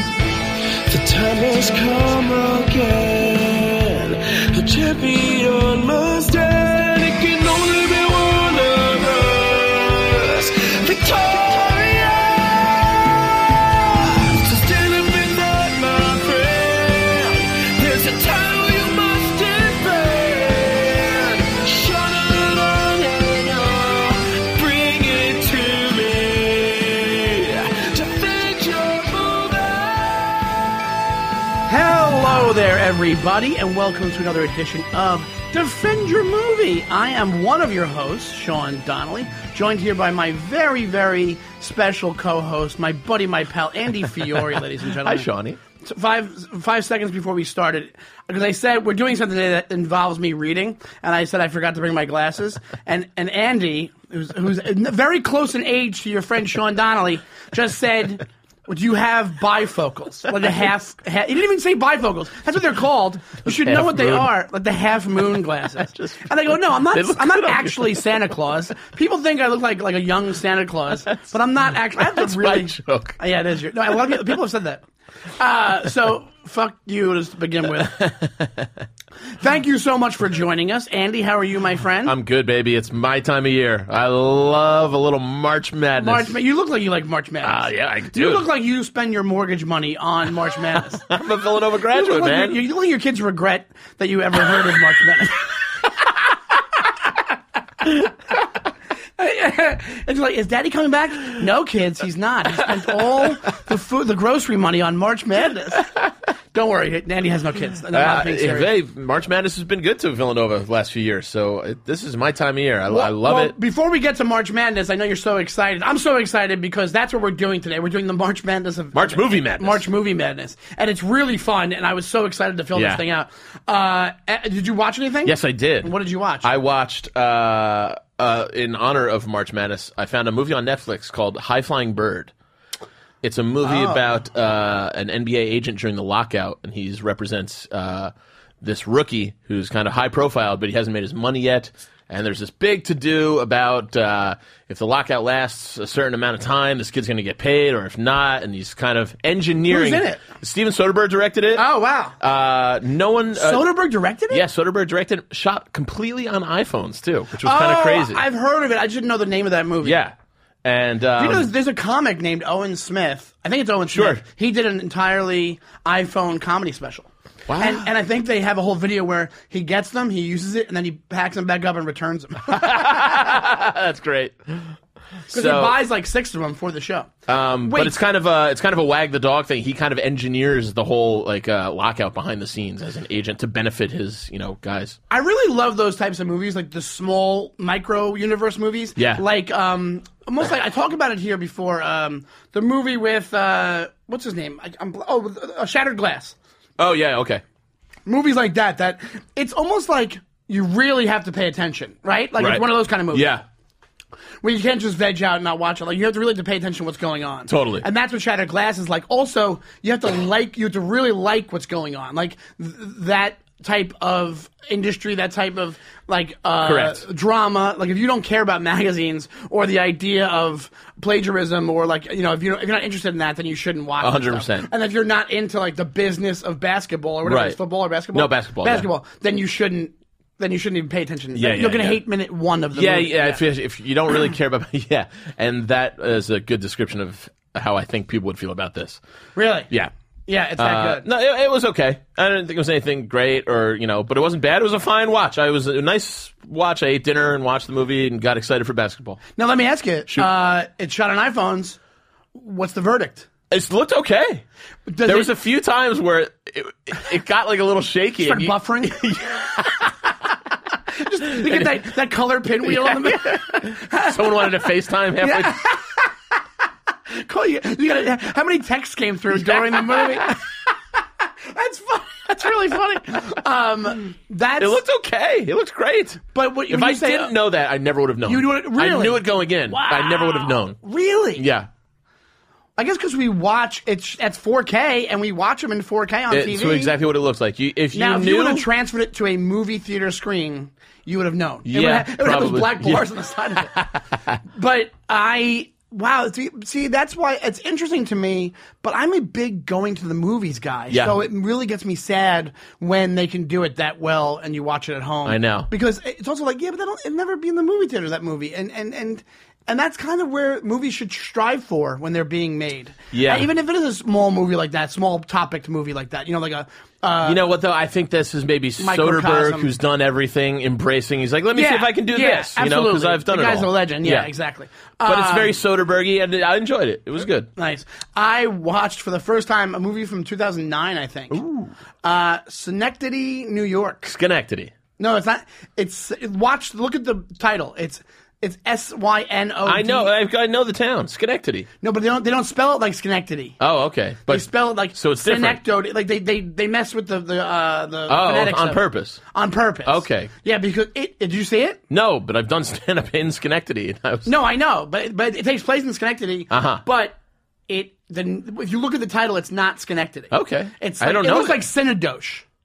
The time has come again. The champion must stand. It can only be one of us. Victorious. So stand up in that, my friend. There's a title you must defend. Shut it on and on. Bring it to me. Defend your movie. Hello there, everybody, and welcome to another edition of Defend Your Movie. I am one of your hosts, Sean Donnelly, joined here by my very, very special co-host, my buddy, my pal, Andy Fiore, ladies and gentlemen. Hi, Shawnee. So five five seconds before we started, because I said we're doing something today that involves me reading, and I said I forgot to bring my glasses. and and Andy, who's, who's very close in age to your friend Sean Donnelly, just said, "Would you have bifocals? Like the half, half?" He didn't even say bifocals. That's what they're called. You should know Half what they moon. are, like the half moon glasses. and I go, "No, I'm not. They look I'm not good on you." actually Santa Claus. People think I look like like a young Santa Claus, but I'm not actually. That's that's a my really Oh, joke. yeah, it is. Your, no, a lot of people, people have said that. Uh, so fuck you to begin with. Thank you so much for joining us, Andy. How are you, my friend? I'm good, baby. It's my time of year. I love a little March Madness. March. Ma- You look like you like March Madness. Ah, yeah, I do. You look like you spend your mortgage money on March Madness. I'm a Villanova you, graduate, look like man. your- you look like your kids regret that you ever heard of March Madness. it's like, is Daddy coming back? No, kids, he's not. He spent all the food, the grocery money on March Madness. Don't worry, Andy has no kids. I'm Uh, not being serious. hey, March Madness has been good to Villanova the last few years, so it, this is my time of year. I, I Well- love well, it. Before we get to March Madness, I know you're so excited. I'm so excited because that's what we're doing today. We're doing the March Madness of March Movie Madness. March Movie Madness, and it's really fun. And I was so excited to fill this Yeah. thing out. Uh, eh, did you watch anything? yes, I did. What did you watch? I watched, uh, uh, in honor of March Madness, I found a movie on Netflix called High Flying Bird. It's a movie Oh. about uh, an NBA agent during the lockout, and he represents uh, this rookie who's kind of high profile, but he hasn't made his money yet. And there's this big to do about uh, if the lockout lasts a certain amount of time, this kid's going to get paid, or if not. And he's kind of engineering. Who's in it? Steven Soderbergh directed it. oh wow, Uh, no one. Uh, Soderbergh directed it. Yeah, Soderbergh directed, it, shot completely on iPhones too, which was oh, kind of crazy. I've heard of it. I just didn't know the name of that movie. yeah, and um, You know, there's, there's a comic named Owen Smith. I think it's Owen Sure. Smith. He did an entirely iPhone comedy special. Wow. And, and I think they have a whole video where he gets them, he uses it, and then he packs them back up and returns them. that's great. Because he buys like six of them for the show. Um, Wait. but it's kind of a it's kind of a wag the dog thing. He kind of engineers the whole like uh, lockout behind the scenes as an agent to benefit his you know guys. I really love those types of movies, like the small micro universe movies. Yeah. Like um, almost like I talked about it here before. Um, the movie with uh, what's his name? I, I'm bl- oh, with, uh, Shattered Glass. Oh yeah, okay. Movies like that. That it's almost like you really have to pay attention, right? Like Right. it's one of those kind of movies. Yeah, where you can't just veg out and not watch it. Like you have to really have to pay attention to what's going on. Totally. And that's what Shattered Glass is like. Also, you have to like you have to really like what's going on. Like th- that type of industry, that type of like uh, Correct. drama. Like if you don't care about magazines or the idea of plagiarism or like you know if you if you're not interested in that, then you shouldn't watch. that 100%. stuff. And if you're not into like the business of basketball or whatever Right. it's football or basketball, No, basketball, yeah. basketball, then you shouldn't. Then you shouldn't even pay attention. Yeah, you're yeah, gonna yeah. hate minute one of the yeah, movie. yeah. If, if you don't really care about yeah, and that is a good description of how I think people would feel about this. Really? Yeah. Yeah, it's that Uh, good. no, it, it was okay. I didn't think it was anything great, or you know, but it wasn't bad. It was a fine watch. I it was a nice watch. I ate dinner and watched the movie and got excited for basketball. Now let me ask you. Uh, it's shot on iPhones. What's the verdict? It looked okay. Does there it- was a few times where it, it, it got like a little shaky. Start and you- buffering. Just you get that, that color pinwheel in the middle. someone wanted to FaceTime halfway. Call you. you gotta, how many texts came through during the movie? that's fun. That's really funny. Um, that's It looked okay. It looked great. But what- if when I you say- didn't know that, I never would have known. You would- really? I knew it going in. I never would have known. really. Yeah. I guess because we watch it's that's 4K and we watch them in 4K on TV. It's exactly what it looks like. You, if you Now, if knew, you would have transferred it to a movie theater screen, you would have known. It would Yeah, have, it would have those probably. black bars Yeah. on the side of it. but I, wow, see, see, that's why it's interesting to me. But I'm a big going to the movies guy, Yeah. so it really gets me sad when they can do it that well and you watch it at home. I know. because it's also like, yeah, but that'll it'll never be in the movie theater that movie, and and and. And that's kind of where movies should strive for when they're being made. Yeah. And even if it is a small movie like that, small topic movie like that, you know, like a uh, you know what though? I think this is maybe Microcosm. Soderbergh, who's done everything, embracing. He's like, let me see if I can do yeah, this. You know, because absolutely. I've done the it. guy's a all. legend. Yeah, exactly. But it's Um, very Soderberghy, and I enjoyed it. It was good. nice. I watched for the first time a movie from 2009, I think. Uh, Schenectady, New York. Schenectady. No, it's not. It's watch. Look at the title. It's it's S Y N O. D. I know. eh? I've, I know the town. Schenectady. No, but they don't. They don't spell it like Schenectady. Oh, okay. But they spell it like so it's different. Schenectady. Like they they they mess with the the uh, the Oh, phonetics on of it. purpose. On purpose. Okay. Yeah, because it. Did you see it? No, but I've done stand up in Schenectady. And I was, No, I know, but but it takes place in Schenectady. Uh-huh. But it the if you look at the title, it's not Schenectady. Okay. It's I like, don't it know looks it. like Synodoche.